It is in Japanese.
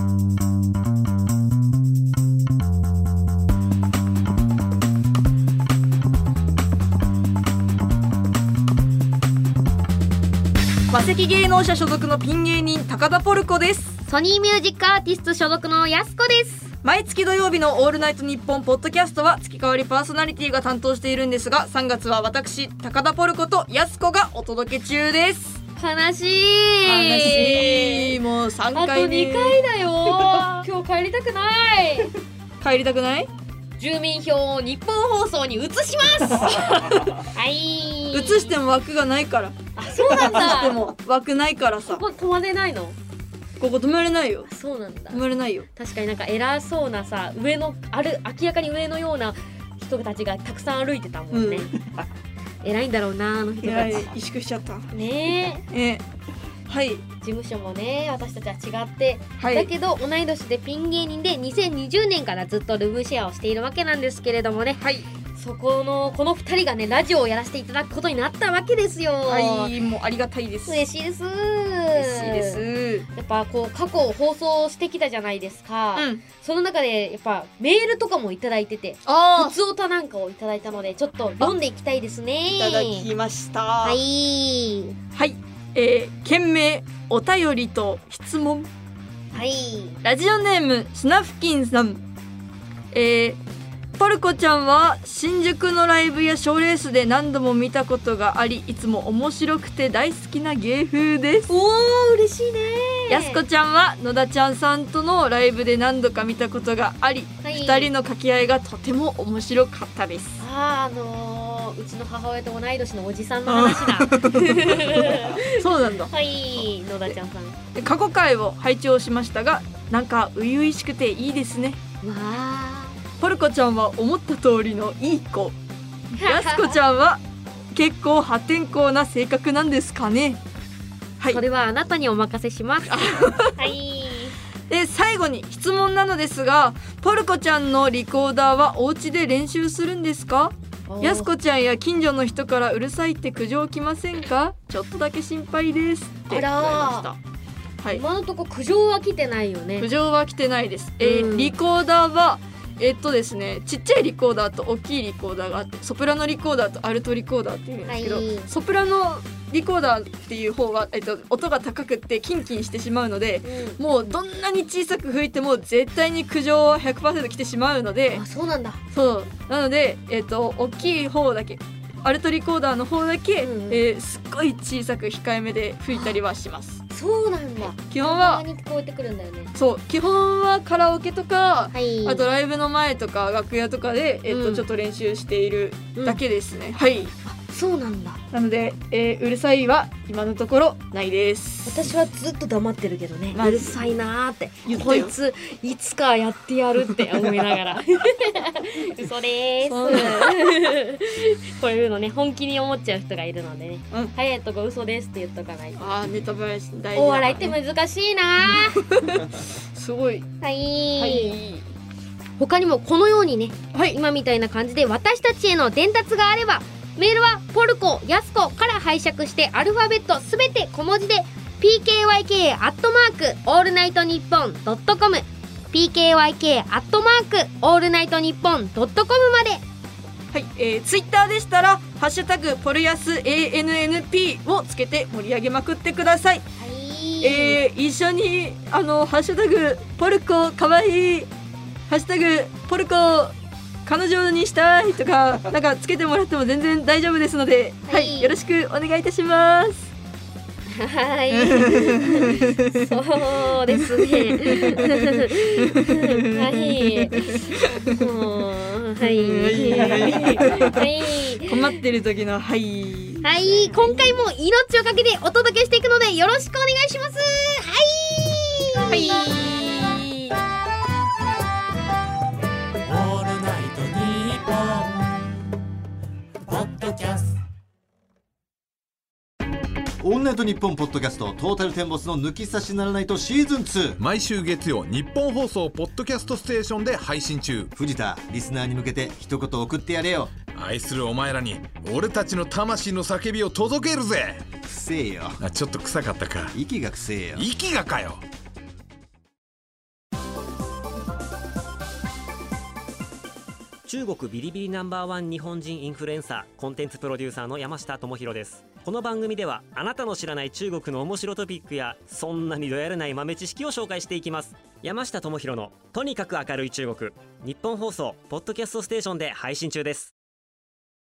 マセキ芸能者所属のピン芸人高田ポルコですソニーミュージックアーティスト所属のやすこです毎月土曜日の「オールナイトニッポン」ポッドキャストは月替わりパーソナリティが担当しているんですが3月は私高田ポルコとやすこがお届け中です悲し悲しいいもう3あと回目2回だ よ今日帰りたくない帰りたくない住民票を日本放送に移します はい移しても枠がないからあそうな移しんてだも枠ないからさここ止まれないのここ止められないよあそうなんだ止められないよ確かになんか偉そうなさ上のある明らかに上のような人たちがたくさん歩いてたもんね、う 偉いんだろうなあのい人やた萎ち縮しちゃったねええはい事務所もね私たちは違って、はだいけど同い年でピン芸人で2020年からずっとルームシェアをしているわけなんですけれどもねはいそこのこの2人がねラジオをやらせていただくことになったわけですよ、はいもうありがたいです嬉しいです嬉しいですやっぱこう過去放送してきたじゃないですか、うんその中でやっぱメールとかもいただいててあ普通歌なんかをいただいたのでちょっと読んでいきたいですねいただきましたはは、いはいえー、件名お便りと質問はいラジオネームスナフキンさんえー、ポルコちゃんは新宿のライブやショーレースで何度も見たことがありいつも面白くて大好きな芸風ですおー嬉しいねやすこちゃんは野田ちゃんさんとのライブで何度か見たことがありはい二、人の掛け合いがとても面白かったですあーあのー、うちの母親と同い年のおじさんの話だ そうなんだはい野田ちゃんさんで過去回を拝聴しましたがなんか初々しくていいですねわあポルコちゃんは思った通りのいい子やすこちゃんは結構破天荒な性格なんですかねはい それはあなたにお任せします。はい。で最後に質問なのですがポルコちゃんのリコーダーはお家で練習するんですかやすこちゃんや近所の人からうるさいって苦情きませんかちょっとだけ心配ですってあらーいただきましたはい今のとこ苦情は来てないよ苦ね。情は来てないです。えーうんリコーダーはえっとですね、ちっちゃいリコーダーと大きいリコーダーがあってソプラノリコーダーとアルトリコーダーっていうんですけど、はいソプラノリコーダーっていう方は、えっと、音が高くってキンキンしてしまうのでうもうどんなに小さく吹いても絶対に苦情は100%来てしまうのでん。あ、そうなんだ。そうなので、えっと大きい方だけアルトリコーダーの方だけ、うんうんえーすっごい小さく控えめで吹いたりはします。そうなんだ。基本たまはに聞こえてくるんだよね。そう基本はカラオケとかはい。あとライブの前とか楽屋とかで、えっとうんちょっと練習しているだけですね、はいそうなんだ。なので、えーうるさいは今のところないです私はずっと黙ってるけどね。マジうるさいなーって言。ったこよいついつかやってやるって思いながら。 嘘でそうーす。 こういうのね本気に思っちゃう人がいるのでね。うん早いとこ嘘ですって言っとかないと。あーネタバレ大事だからねお笑いって難しいなー。すごいはいはい、他にもこのようにねはい、今みたいな感じで私たちへの伝達があればメールはポルコやすこから拝借してアルファベットすべて小文字で pkyk アットマークオールナイトニッポンドットコム pkyk アットマークオールナイトニッポンドットコムまではいえー、ツイッターでしたら「ハッシュタグポルヤス ANNP」をつけて盛り上げまくってください、はいえー、一緒にあの「ハッシュタグポルコかわいい」「ハッシュタグポルコ彼女にしたい」とかなんかつけてもらっても全然大丈夫ですので、ははいいよろしくお願いいたします。はいそうですね はいうんはいはい困ってる時の「はい」はい、今回も命をかけてお届けしていくのでよろしくお願いします。はい。はいオールナイトニッポン」ポッドキャストオールナイトニッポンポッドキャストトータルテンボスの抜き差しならないとシーズン2毎週月曜日本放送ポッドキャストステーションで配信中藤田リスナーに向けて一言送ってやれよ愛するお前らに俺たちの魂の叫びを届けるぜくせえよあちょっと臭かったか息がくせえよ息がかよ中国ビリビリナンバーワン日本人インフルエンサーコンテンツプロデューサーの山下智博ですこの番組ではあなたの知らない中国の面白トピックやそんなにどやらない豆知識を紹介していきます山下智博のとにかく明るい中国日本放送ポッドキャストステーションで配信中です